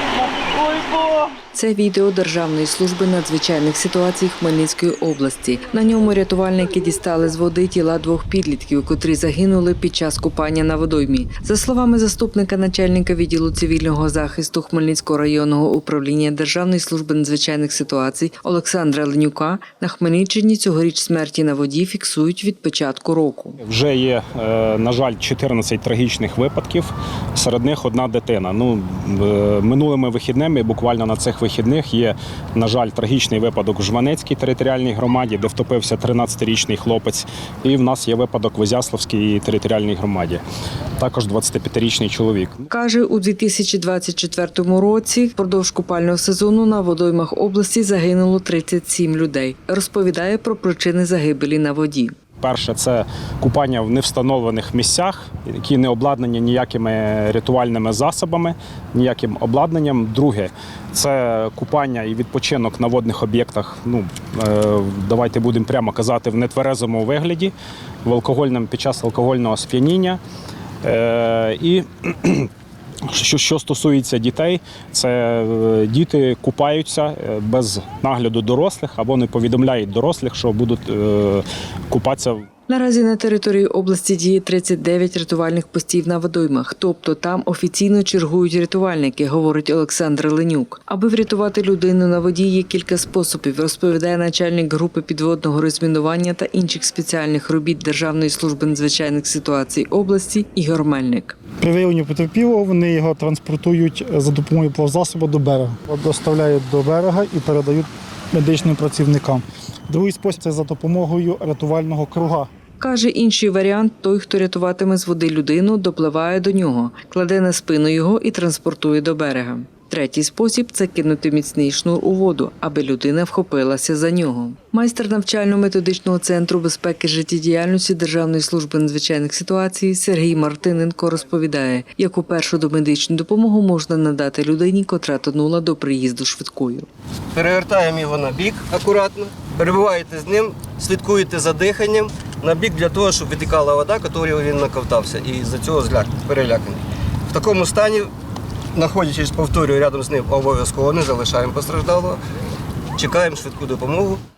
vamos. Це відео Державної служби надзвичайних ситуацій Хмельницької області. На ньому рятувальники дістали з води тіла двох підлітків, котрі загинули під час купання на водоймі. За словами заступника начальника відділу цивільного захисту Хмельницького районного управління Державної служби надзвичайних ситуацій Олександра Ленюка, на Хмельниччині цьогоріч смерті на воді фіксують від початку року. Вже є, е, на жаль, 14 трагічних випадків. Серед них одна дитина. Ну е, минулими вихідними, буквально на цих вихідних, є, на жаль, трагічний випадок в Жванецькій територіальній громаді, де втопився 13-річний хлопець. І в нас є випадок в Озяславській територіальній громаді. Також 25-річний чоловік. Каже, у 2024 році впродовж купального сезону на водоймах області загинуло 37 людей. Розповідає про причини загибелі на воді. Перше це купання в невстановлених місцях, які не обладнані ніякими рятувальними засобами, ніяким обладнанням. Друге це купання і відпочинок на водних об'єктах. Ну е, давайте будемо прямо казати, в нетверезому вигляді, в алкогольному під час алкогольного сп'яніння. Е, і що, що стосується дітей, це е, діти купаються е, без нагляду дорослих або не повідомляють дорослих, що будуть е, купатися. Наразі на території області діє 39 рятувальних постів на водоймах, тобто там офіційно чергують рятувальники, говорить Олександр Ленюк. Аби врятувати людину на воді, є кілька способів, розповідає начальник групи підводного розмінування та інших спеціальних робіт Державної служби надзвичайних ситуацій області Ігор Мельник. При виявленні потерпілого вони його транспортують за допомогою плавзасобу до берега. Доставляють до берега і передають медичним працівникам. Другий спосіб це за допомогою рятувального круга. Каже, інший варіант той, хто рятуватиме з води людину, допливає до нього, кладе на спину його і транспортує до берега. Третій спосіб це кинути міцний шнур у воду, аби людина вхопилася за нього. Майстер навчально-методичного центру безпеки життєдіяльності Державної служби надзвичайних ситуацій Сергій Мартиненко розповідає, яку першу домедичну допомогу можна надати людині, котра тонула до приїзду швидкою. Перевертаємо його на бік акуратно, перебуваєте з ним, слідкуєте за диханням на бік для того, щоб витікала вода, якою він наковтався, і за цього зляк, переляканий. В такому стані, знаходячись, повторюю, рядом з ним обов'язково не залишаємо постраждалого, чекаємо швидку допомогу.